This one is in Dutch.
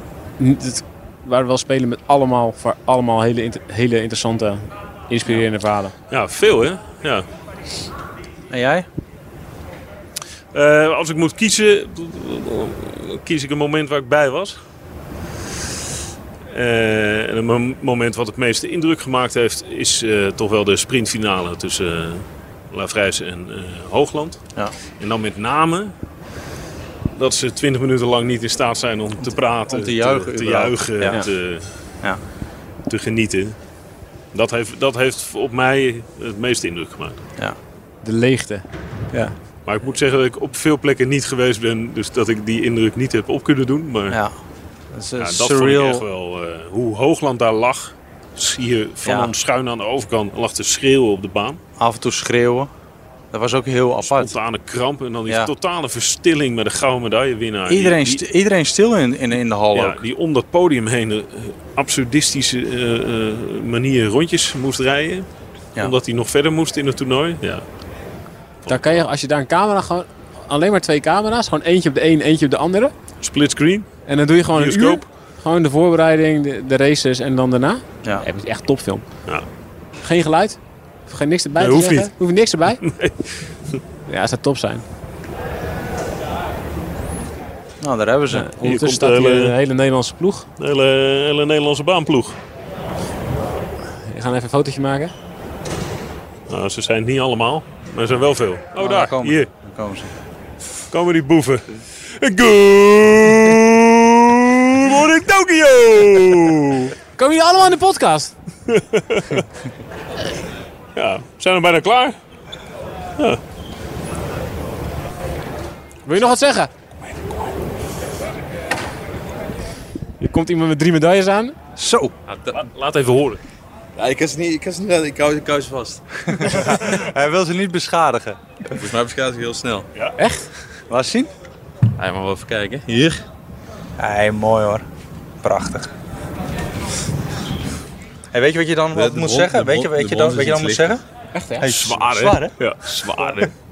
n- het waren wel spelen met allemaal, voor allemaal hele, inter- hele interessante, inspirerende verhalen. ja, veel hè. Ja. En jij? Eh, als ik moet kiezen, kies ik een moment waar ik bij was. Eh, en een mom- moment wat het meeste indruk gemaakt heeft, is eh, toch wel de sprintfinale tussen eh, Lavrijs en eh, Hoogland. Ja. En dan met name dat ze 20 minuten lang niet in staat zijn om te praten, om te juichen te, überhaupt. juichen, Ja. Te, Ja. te genieten. Dat heeft, dat heeft op mij het meeste indruk gemaakt. De leegte. Ja. Maar ik moet zeggen dat ik op veel plekken niet geweest ben, dus dat ik die indruk niet heb op kunnen doen. Maar ja, Ja. Dat is een dat vond ik echt surreal. wel. eh, hoe Hoogland daar lag, zie je van Ja. hem schuin aan de overkant lag te schreeuwen op de baan. Af en toe schreeuwen. Dat was ook heel apart. Spontane kramp en dan die Ja. totale verstilling met de gouden medaillewinnaar. Die- Iedereen, die, st- iedereen stil in, in, in de hal ja, ook. die om dat podium heen de eh, absurdistische eh, eh, manier rondjes moest rijden. Ja. Omdat hij nog verder moest in het toernooi. Ja. Daar kan je, als je daar een camera gewoon, alleen maar twee camera's, gewoon eentje op de een, eentje op de andere. Split screen, En dan doe je gewoon een uur. bioscoop. Gewoon de voorbereiding, de, de races en dan daarna. Ja. Ja, het is echt topfilm. Ja. Geen geluid. Geen niks erbij Nee, te hoeft zeggen. niet. Hoeft niks erbij. Ja, het zou top zijn. Nou, daar hebben ze. Ondertussen komt eh, staat de hier hele- een hele Nederlandse ploeg. De hele, hele Nederlandse baanploeg. We gaan even een fotootje maken. Nou, ze zijn niet allemaal, maar er zijn wel veel. Oh, Oh, daar, komen, hier. ze. daar komen ze. komen die boeven. Good morning Tokyo! Komen jullie allemaal in de podcast? Ja, zijn we bijna klaar? Wil je nog wat zeggen? Hier komt iemand met drie medailles aan. Zo. La- laat even horen. Ja, ik kan ze niet, ik kan ze niet laten- ik hou, ik hou ze vast. Hij wil ze niet beschadigen. Volgens mij beschadigt hij heel snel. Laat zien. Hij mag wel even kijken. Hier. Hey, mooi hoor. Prachtig. Hey, weet je wat je dan De- wat de moet bron- zeggen? de Weet je, bron- weet de je bron dan, weet je dan is moet iets zeggen? Echt hè? Hey, Zwaar, hè? Zwaar, hè? Ja, zwaar, hè?